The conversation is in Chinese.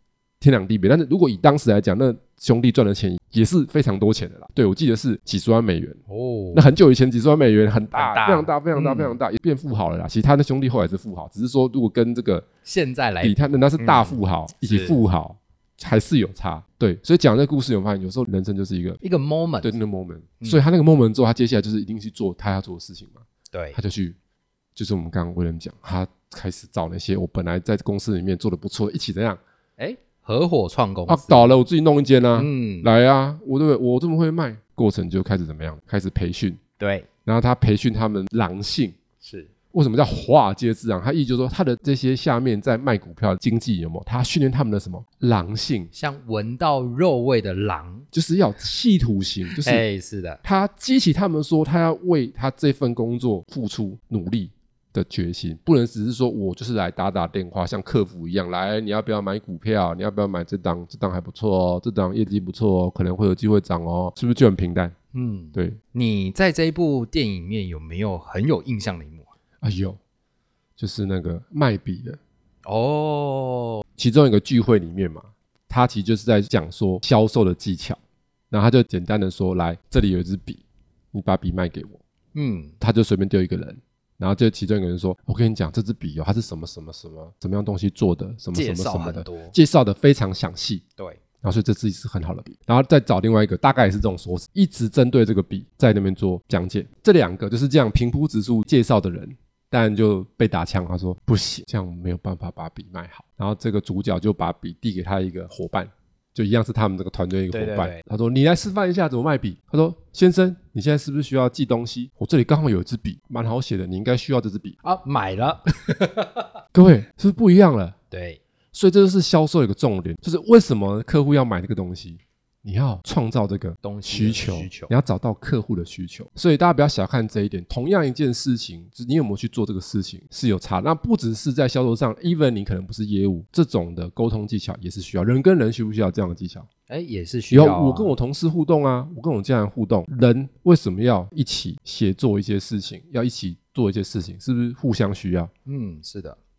天壤地别。但是如果以当时来讲，那兄弟赚的钱也是非常多钱的啦。对我记得是几十万美元，哦那，很久以前几十万美元很大，很大非常大，嗯非常大，非常大，也变富豪了啦。其实他的兄弟后来是富豪，只是说如果跟这个现在来嗯比他人家是大富豪，以及是富豪还是有差。对，所以讲这个故事，有没有发现有时候人生就是一个一个 moment，对那个 moment，、所以嗯他那个 moment 之后，他接下来就是一定去做他要做的事情嘛，对他就去，就是我们刚刚威廉讲，他开始找那些我本来在公司里面做的不错，一起怎样哎，合伙创公啊司，倒了，我自己弄一间啊，嗯，来啊，我对我这么会卖，过程就开始怎么样，开始培训，对，然后他培训他们狼性。是，为什么叫华尔街之狼？他意思就是说，他的这些下面在卖股票的经纪有没有？他训练他们的什么狼性？像闻到肉味的狼，就是要企图型，就是哎，是的，他激起他们说他要为他这份工作付出努力的决心，不能只是说我就是来打打电话，像客服一样，来你要不要买股票？你要不要买这档？这档还不错哦，这档业绩不错哦，可能会有机会涨哦，是不是就很平淡？嗯，对，你在这一部电影里面有没有很有印象的一幕啊？哎呦，就是那个卖笔的，哦，其中一个聚会里面嘛，他其实就是在讲说销售的技巧，然后他就简单的说，来这里有一支笔，你把笔卖给我。嗯，他就随便丢一个人，然后就其中一个人说：“我跟你讲，这支笔哦，它是什么什么什么什么样东西做的，什么什介么绍什么的很，多，介绍的非常详细。对，然后所以这支是很好的笔，然后再找另外一个，大概也是这种说辞，一直针对这个笔在那边做讲解。这两个就是这样平铺直述介绍的人，当然就被打枪。他说不行，这样我没有办法把笔卖好。然后这个主角就把笔递给他一个伙伴，就一样是他们这个团队一个伙伴。对对对他说你来示范一下怎么卖笔。他说先生，你现在是不是需要记东西？我这里刚好有一支笔，蛮好写的，你应该需要这支笔。啊，买了，各位是不是不一样了？对，所以这就是销售有个重点，就是为什么客户要买这个东西，你要创造这个东西需的求，需求你要找到客户的需求。所以大家不要小看这一点，同样一件事情，就是你有没有去做这个事情是有差。那不只是在销售上，even 你可能不是业务，这种的沟通技巧也是需要。人跟人需不需要这样的技巧？哎，也是需有要啊。我跟我同事互动啊，我跟我家人互动，人为什么要一起协作一些事情，要一起做一些事情，是不是互相需要？嗯，是的，